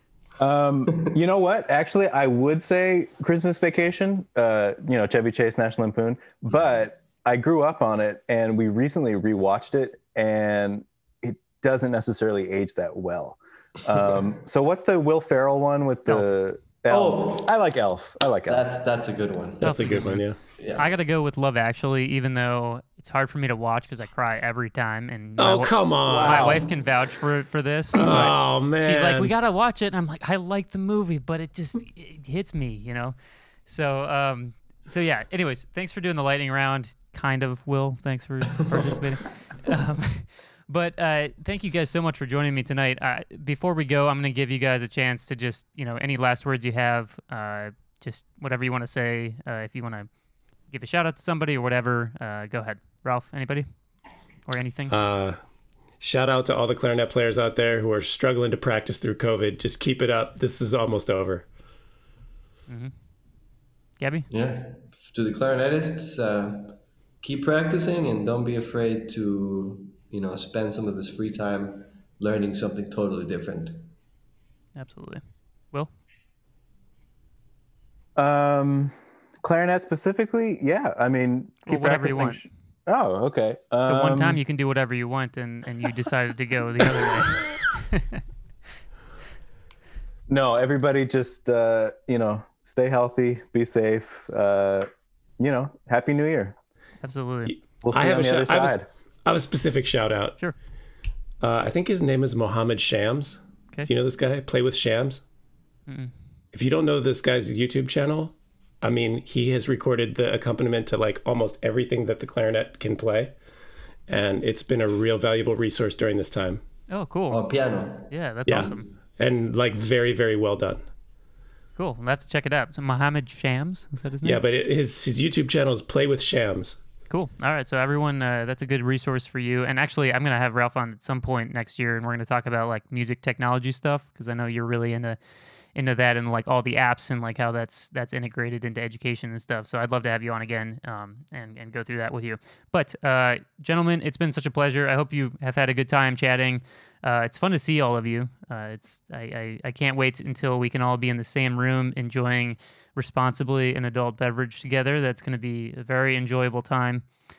Um, you know what? Actually, I would say Christmas Vacation. Uh, you know, Chevy Chase, National Lampoon. But I grew up on it, and we recently rewatched it, and it doesn't necessarily age that well. Um, so what's the Will Ferrell one with the Elf? Oh. I like Elf. I like Elf. that's that's a good one. That's a good one, yeah. Yeah. I gotta go with Love Actually, even though it's hard for me to watch because I cry every time. And my Oh, wa- come on. My wife can vouch for for this. Oh, man. She's like, we gotta watch it, and I'm like, I like the movie, but it just it hits me, you know. So, um, so yeah. Anyways, thanks for doing the lightning round. Kind of, Will. Thanks for participating. um, but uh, thank you guys so much for joining me tonight. Uh, before we go, I'm gonna give you guys a chance to just, you know, any last words you have, uh, just whatever you want to say. Uh, if you want to give a shout out to somebody or whatever, uh, go ahead. Ralph, anybody or anything? Uh, shout out to all the clarinet players out there who are struggling to practice through COVID. Just keep it up. This is almost over. Mm-hmm. Gabi. Yeah. To the clarinetists, uh, keep practicing and don't be afraid to, you know, spend some of this free time learning something totally different. Absolutely. Will. Um, clarinet specifically, yeah. I mean, Well, whatever you practicing Oh, okay. The Um, one time you can do whatever you want, and, and you decided to go the other way. No, everybody just uh, you know, stay healthy, be safe. Uh, you know, happy New Year. Absolutely. We'll see I have on a the other shout- I have a side. s- I have a specific shout out. Sure. Uh, I think his name is Mohammed Shams. Okay. Do you know this guy? Play with Shams. If you don't know this guy's YouTube channel, I mean, he has recorded the accompaniment to like almost everything that the clarinet can play, and it's been a real valuable resource during this time. Oh, cool. Oh, piano. Yeah, that's Yeah, awesome. and like very, very well done. Cool. We'll have to check it out. So Mohammed Shams, is that his name? Yeah, but it, his his YouTube channel is Play with Shams. Cool. All right. So everyone, uh, that's a good resource for you. And actually, I'm gonna have Ralph on at some point next year, and we're gonna talk about like music technology stuff because I know you're really into into that and like all the apps and like how that's that's integrated into education and stuff. So I'd love to have you on again um, and and go through that with you. But uh, gentlemen, it's been such a pleasure. I hope you have had a good time chatting. Uh, it's fun to see all of you. Uh, it's I, I I can't wait until we can all be in the same room enjoying responsibly an adult beverage together. That's going to be a very enjoyable time.